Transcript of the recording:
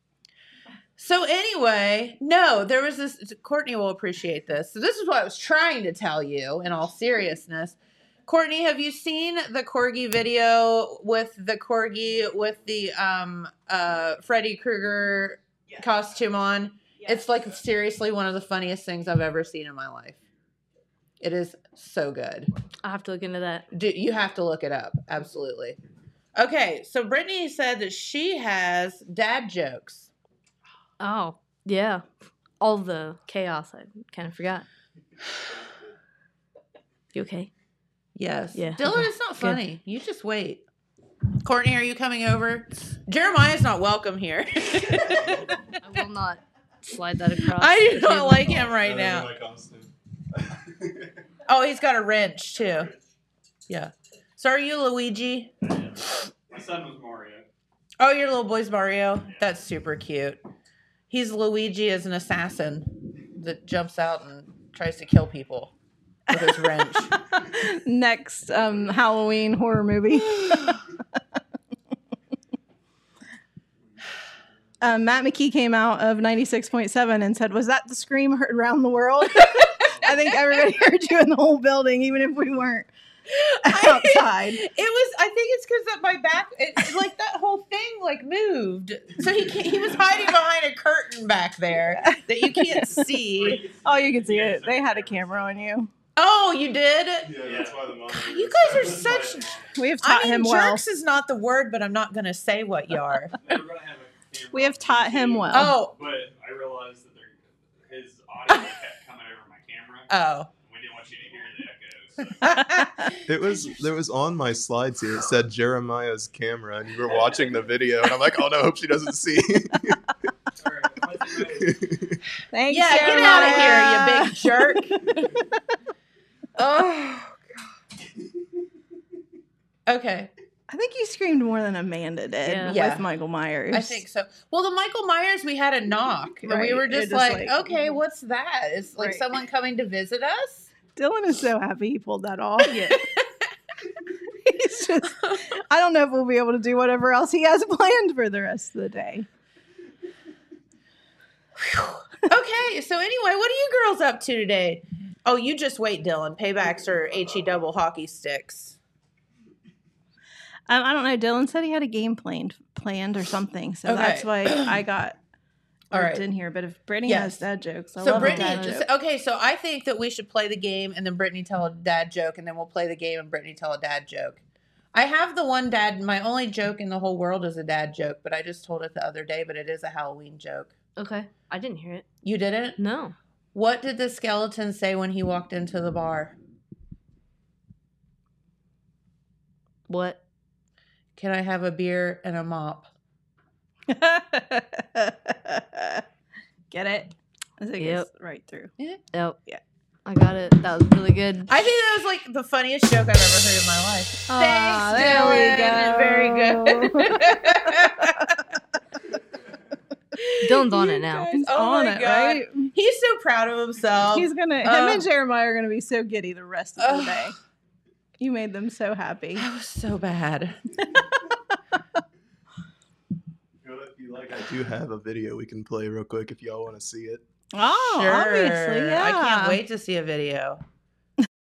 So anyway, no, there was this Courtney will appreciate this. So this is what I was trying to tell you in all seriousness. Courtney, have you seen the corgi video with the corgi with the um uh Freddy Krueger costume on? It's like seriously one of the funniest things I've ever seen in my life. It is so good. I'll have to look into that. Do, you have to look it up. Absolutely. Okay, so Brittany said that she has dad jokes. Oh yeah. All the chaos. I kind of forgot. You okay? Yes. Yeah, Dylan, okay, it's not funny. You just wait. Courtney, are you coming over? Jeremiah's not welcome here. I will not slide that across. I do the not table. like him right now. Oh, he's got a wrench too. Yeah. So are you Luigi? My son was Mario. Oh, your little boy's Mario. That's super cute. He's Luigi as an assassin that jumps out and tries to kill people with his wrench. Next um, Halloween horror movie. um, Matt McKee came out of 96.7 and said, Was that the scream heard around the world? I think everybody heard you in the whole building, even if we weren't. Outside. it was. I think it's because that my back, it, like that whole thing, like moved. So he can't, he was hiding behind a curtain back there that you can't see. Oh, you can see it. They had a camera on you. Oh, you did. Yeah, that's why the mom. God, you guys are such. We have taught I mean, him jerks well. is not the word, but I'm not going to say what you are. We have taught him well. Oh, But I realized that there, his audio kept coming over my camera. oh. and we didn't want you to hear the echoes. It was it was on my slides here. It said Jeremiah's camera, and you were watching the video, and I'm like, oh no, I hope she doesn't see. All right, what's the matter? Thanks, yeah, get out Jeremiah. of here, you big jerk. oh, God. Okay, I think you screamed more than Amanda did Yeah. with Yeah. Michael Myers. I think so. Well, the Michael Myers, we had a knock, and we Right, were it just just like, like- mm-hmm. okay, what's that? Is like Right. someone coming to visit us? Dylan is so happy he pulled that off. Yeah. He's just, I don't know if we'll be able to do whatever else he has planned for the rest of the day. okay, so anyway, what are you girls up to today? Oh, you just wait, Dylan. Paybacks are he double hockey sticks. Um, I don't know. Dylan said he had a game planned, planned or something, so Okay. that's why I got All right. in here. But if Brittany Yes. has dad jokes, I so love a Brittany, dad just, joke. okay. So I think that we should play the game, and then Brittany tell a dad joke, and then we'll play the game, and Brittany tell a dad joke. I have the one dad. My only joke in the whole world is a dad joke, but I just told it the other day. But it is a Halloween joke. Okay. I didn't hear it. You didn't. No. What did the skeleton say when he walked into the bar? What? Can I have a beer and a mop? Get it? I think Yep. it's right through. Oh. Yeah. I got it. That was really good. I think that was like the funniest joke I've ever heard in my life. Aw, Thanks, Dylan. Very good. Dylan's on You it now. guys He's oh on it, right? He's so proud of himself. He's gonna. him uh, and Jeremiah are gonna be so giddy the rest of the Ugh. day. You made them so happy. That was so bad. if you like, I do have a video we can play real quick if y'all want to see it. Oh, obviously, yeah. I can't wait to see a video. yeah,